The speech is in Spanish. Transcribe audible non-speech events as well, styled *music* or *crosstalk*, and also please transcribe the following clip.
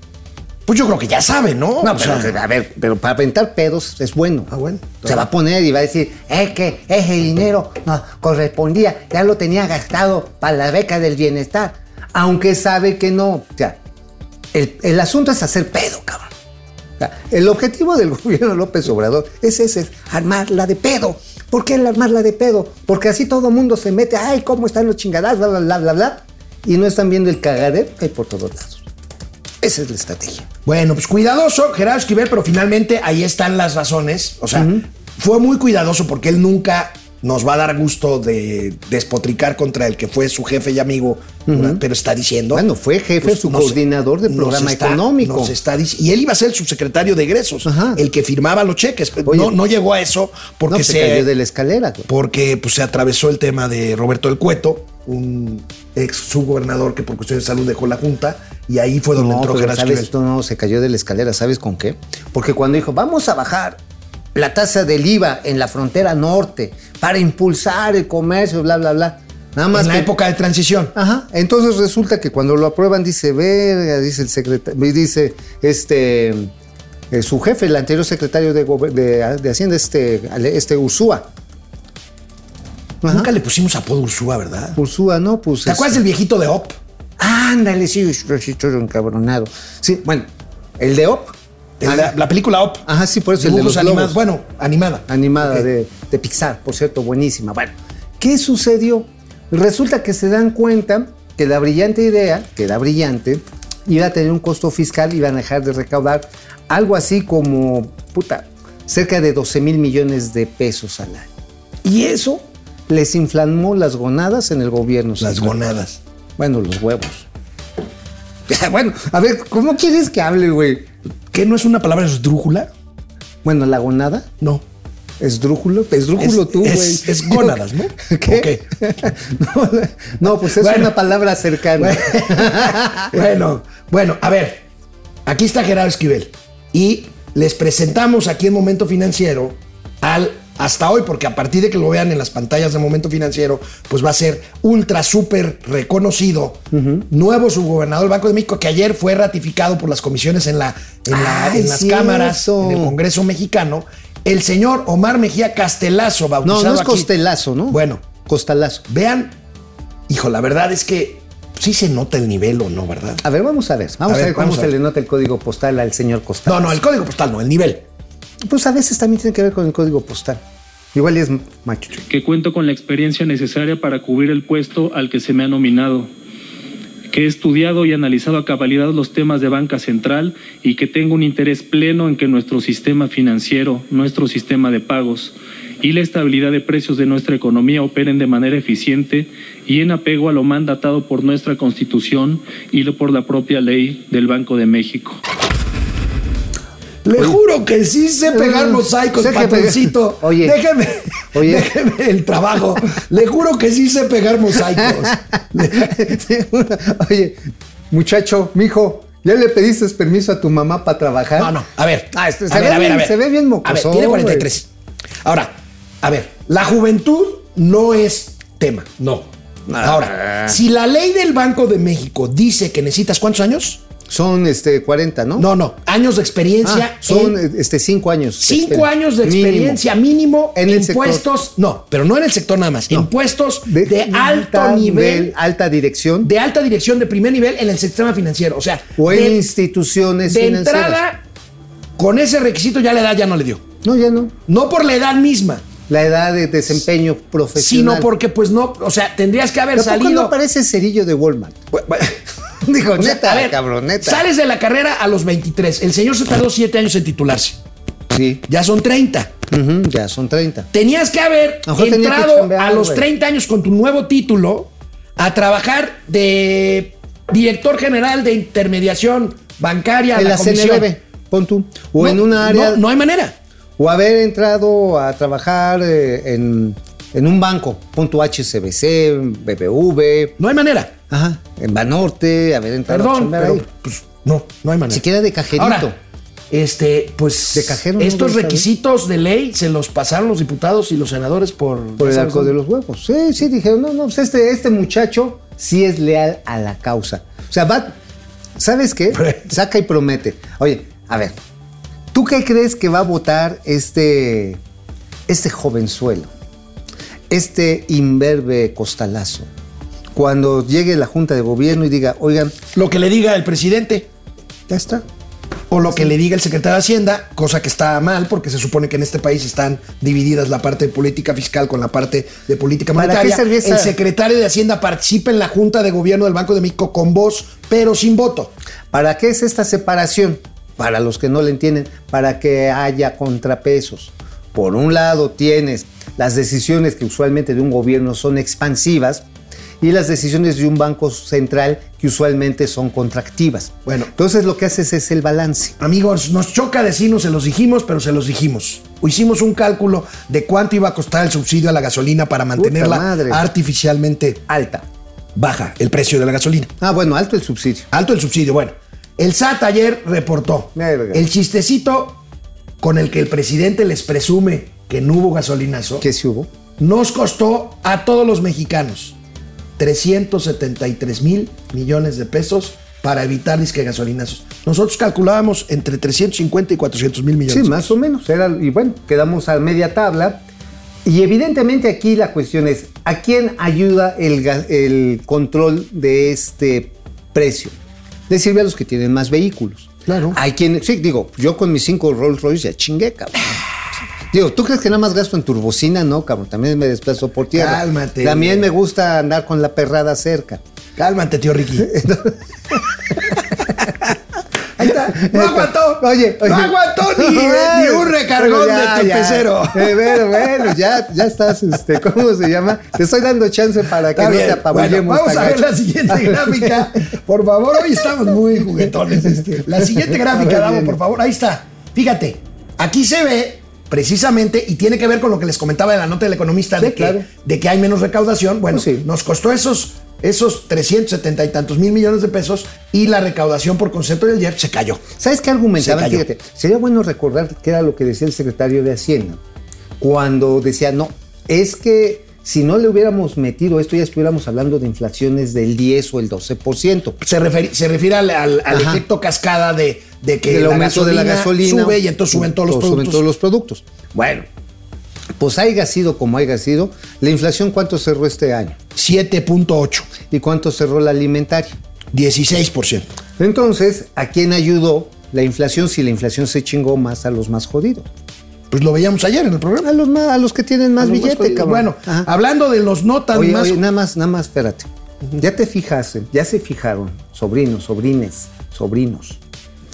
Pues yo creo que ya sabe, ¿no? No, O pero, sea, a ver, pero para aventar pedos es bueno. Ah, bueno. Se va a poner y va a decir, es que ese dinero no correspondía, ya lo tenía gastado para la beca del bienestar. Aunque sabe que no. O sea, el, el asunto es hacer pedo, cabrón. O sea, el objetivo del *laughs* gobierno López Obrador es ese, es armarla de pedo. ¿Por qué el armarla de pedo? Porque así todo el mundo se mete, ay, cómo están los chingadas, bla, bla, bla, bla, bla. Y no están viendo el cagadero que hay por todos lados. Esa es la estrategia. Bueno, pues cuidadoso, Gerardo Esquivel, pero finalmente ahí están las razones. O sea, fue muy cuidadoso porque él nunca nos va a dar gusto de despotricar contra el que fue su jefe y amigo, pero está diciendo. Bueno, fue jefe, su nos- coordinador de nos programa está- económico. nos está y él iba a ser el subsecretario de egresos, Ajá. el que firmaba los cheques. Oye. no, no llegó a eso porque no, se, cayó de la escalera. güey. porque pues, se atravesó el tema de Roberto del Cueto, un ex subgobernador que por cuestiones de salud dejó la Junta, y ahí fue donde No, entró pero sabes, no, no, se cayó de la escalera, ¿sabes con qué? Porque cuando dijo, vamos a bajar la tasa del IVA en la frontera norte para impulsar el comercio, bla, bla, bla. Nada más En la que- época de transición. Ajá. Entonces resulta que cuando lo aprueban dice, verga, dice el secretario, dice este eh, su jefe, el anterior secretario de, de- de Hacienda, este, este Ursúa. Nunca le pusimos apodo Ursúa, ¿verdad? Ursúa, ¿no? Pues ¿Te acuerdas del viejito de Op? Ándale, sí, sí, encabronado. Sí, bueno, el de OP. El- Ah, la, la película Op. Ajá, sí, por eso el de los animados. Bueno, animada. animada de, de Pixar, por cierto, buenísima. Bueno, ¿qué sucedió? Resulta que se dan cuenta que la brillante idea, que era brillante, iba a tener un costo fiscal, iban a dejar de recaudar algo así como, puta, cerca de 12 mil millones de pesos al año. Y eso les inflamó las gonadas en el gobierno. Las central. gonadas. Bueno, los huevos. *laughs* bueno, a ver, ¿cómo quieres que hable, güey? ¿Qué no es una palabra esdrújula? Bueno, la gonada. No. Esdrújulo, esdrújulo Es- tú, güey. es- es gónadas, ¿no? *laughs* ¿Qué? *laughs* no, no, pues es Bueno. una palabra cercana. bueno, bueno, a ver. Aquí está Gerardo Esquivel. Y les presentamos aquí en Momento Financiero al hasta hoy, porque a partir de que lo vean en las pantallas de Momento Financiero, pues va a ser ultra, súper reconocido. Nuevo subgobernador del Banco de México, que ayer fue ratificado por las comisiones en, la, en, la- Ay, en las cierto. cámaras, en el Congreso mexicano. El señor Omar Mejía Castelazo, No, bautizado no es aquí. costelazo, ¿no? Bueno, Costalazo. vean, hijo, la verdad es que sí se nota el nivel o no, ¿verdad? A ver, vamos a ver. Vamos A a ver, cómo se le nota el código postal al señor Costalazo. No, no, el código postal no, el nivel. Pues a veces también tiene que ver con el código postal. Igual es machucho. que cuento con la experiencia necesaria para cubrir el puesto al que se me ha nominado, que he estudiado y analizado a cabalidad los temas de banca central y que tengo un interés pleno en que nuestro sistema financiero, nuestro sistema de pagos y la estabilidad de precios de nuestra economía operen de manera eficiente y en apego a lo mandatado por nuestra Constitución y por la propia ley del Banco de México. Le juro que sí sé pegar mosaicos, sé patroncito. pegar- *laughs* Oye. Déjeme, Oye. déjeme el trabajo. Le juro que sí sé pegar mosaicos. *laughs* Oye, muchacho, mijo, ¿ya le pediste permiso a tu mamá para trabajar? No, no, a ver. Ah, este- a se, ver, ve a ver, bien, a ver. se ve bien A ver, tiene güey. 43. Ahora, a ver, la juventud no es tema, no. Ah. Ahora, si la ley del Banco de México dice que necesitas cuántos años? Son este 40, ¿no? No, no, años de experiencia. Ah, son en- este cinco años. Cinco años de experiencia mínimo, En el impuestos, no, pero no en el sector nada más, No. impuestos de, alto nivel, alta dirección de alta dirección de primer nivel en el sistema financiero. O sea, o en de, instituciones de financieras. entrada, con ese requisito ya la edad ya no le dio. No, ya no. No por la edad misma, La edad de desempeño profesional. sino porque pues no, o sea, tendrías que haber ¿Pero salido... no parece cerillo de Walmart? Bu- bu- *laughs* Digo, o sea, neta, a ver, cabrón, neta. Sales de la carrera a los 23. El señor se tardó 7 años en titularse. Sí. Ya son 30. Ujú, ya son 30. Tenías que haber que entrado a los güey. 30 años con tu nuevo título a trabajar de director general de intermediación bancaria. En la la. CNBB, pon tú. O No, en una área. No, no hay manera. O haber entrado a trabajar eh, en, en un banco. Pon tu HCBC, BBV. No hay manera. Ajá. En Banorte, haber entrado a Perdón, chambear pero ahí. pues, no, no hay manera. Siquiera de cajerito. Ahora, este, pues De cajero, ¿no? estos requisitos de ley se los pasaron los diputados y los senadores por, Por el ¿sabes arco de los huevos. Sí, sí, dijeron, no, no, pues este, este muchacho sí es leal a la causa. O sea, va, ¿sabes qué? *laughs* Saca y promete. Oye, a ver, ¿tú qué crees que va a votar este, este jovenzuelo? Este imberbe costalazo. Cuando llegue la Junta de Gobierno y diga, oigan, Lo que le diga el presidente. ya está. O lo que le diga el secretario de Hacienda, cosa que está mal porque se supone que en este país están divididas la parte de política fiscal con la parte de política ¿Para qué monetaria. servía esa- El secretario de Hacienda participa en la Junta de Gobierno del Banco de México con voz, pero sin voto. ¿Para qué es esta separación? Para los que no le entienden, para que haya contrapesos. Por un lado tienes las decisiones que usualmente de un gobierno son expansivas y las decisiones de un banco central que usualmente son contractivas. Bueno. entonces lo que haces es el balance. Amigos, nos choca decirnos, se los dijimos, pero se los dijimos. Hicimos un cálculo de cuánto iba a costar el subsidio a la gasolina para mantenerla artificialmente Alta. baja el precio de la gasolina. Ah, bueno, alto el subsidio. Alto el subsidio. Bueno, el SAT ayer reportó el chistecito con el que el presidente les presume que no hubo gasolinazo. ¿Qué si hubo? Nos costó a todos los mexicanos 373 mil millones de pesos para evitar disque gasolinazos. Nosotros calculábamos entre 350 y 400 mil millones. Sí, más o menos. Era, y bueno, quedamos a media tabla. Y evidentemente aquí la cuestión es, ¿a quién ayuda el, el control de este precio? Le sirve a los que tienen más vehículos. Claro. Hay quien, sí, digo, yo con mis cinco Rolls Royce ya chingué, cabrón. Digo, ¿tú crees que nada más gasto en turbocina? No, cabrón, también me desplazo por tierra. Cálmate. También me gusta andar con la perrada cerca. Cálmate, tío Ricky. *laughs* *laughs* No *laughs* aguantó. Oye, oye. No aguantó ni, *laughs* ni un recargón Ya, de tu pecero. Eh, bueno, bueno, ya, ya estás, este, ¿cómo se llama? Te estoy dando chance para que no te apabullemos. Bueno, vamos a ver la siguiente *laughs* gráfica. Por favor, hoy estamos muy juguetones. este. La siguiente gráfica, Davo, por favor. Ahí está. Fíjate, aquí se ve precisamente, y tiene que ver con lo que les comentaba de la nota del economista, Sí, de, que, claro. de que hay menos recaudación. Bueno, Pues sí. nos costó esos, esos 370 y tantos mil millones de pesos y la recaudación por concepto del IEP se cayó. ¿Sabes qué argumentaban? Se. Fíjate, sería bueno recordar qué era lo que decía el secretario de Hacienda cuando decía, no, es que si no le hubiéramos metido esto, ya estuviéramos hablando de inflaciones del 10 o el 12%. Se, referi- se refiere al, al- al Ajá. efecto cascada de, de que el aumento de la gasolina sube y entonces suben todos los suben productos. todos los productos. Bueno, pues haya sido como haya sido, la inflación cuánto cerró este año 7.8, y cuánto cerró la alimentaria. 16%. Entonces, ¿a quién ayudó la inflación si la inflación se chingó más a los más jodidos? Pues lo veíamos ayer en el programa. A los, más, a los que tienen más billete, cabrón. Bueno, Ajá. hablando de los no tan Oye, más. oye, nada más, nada más, espérate. Ya te fijaste, ya se fijaron, sobrinos, sobrines, sobrinos,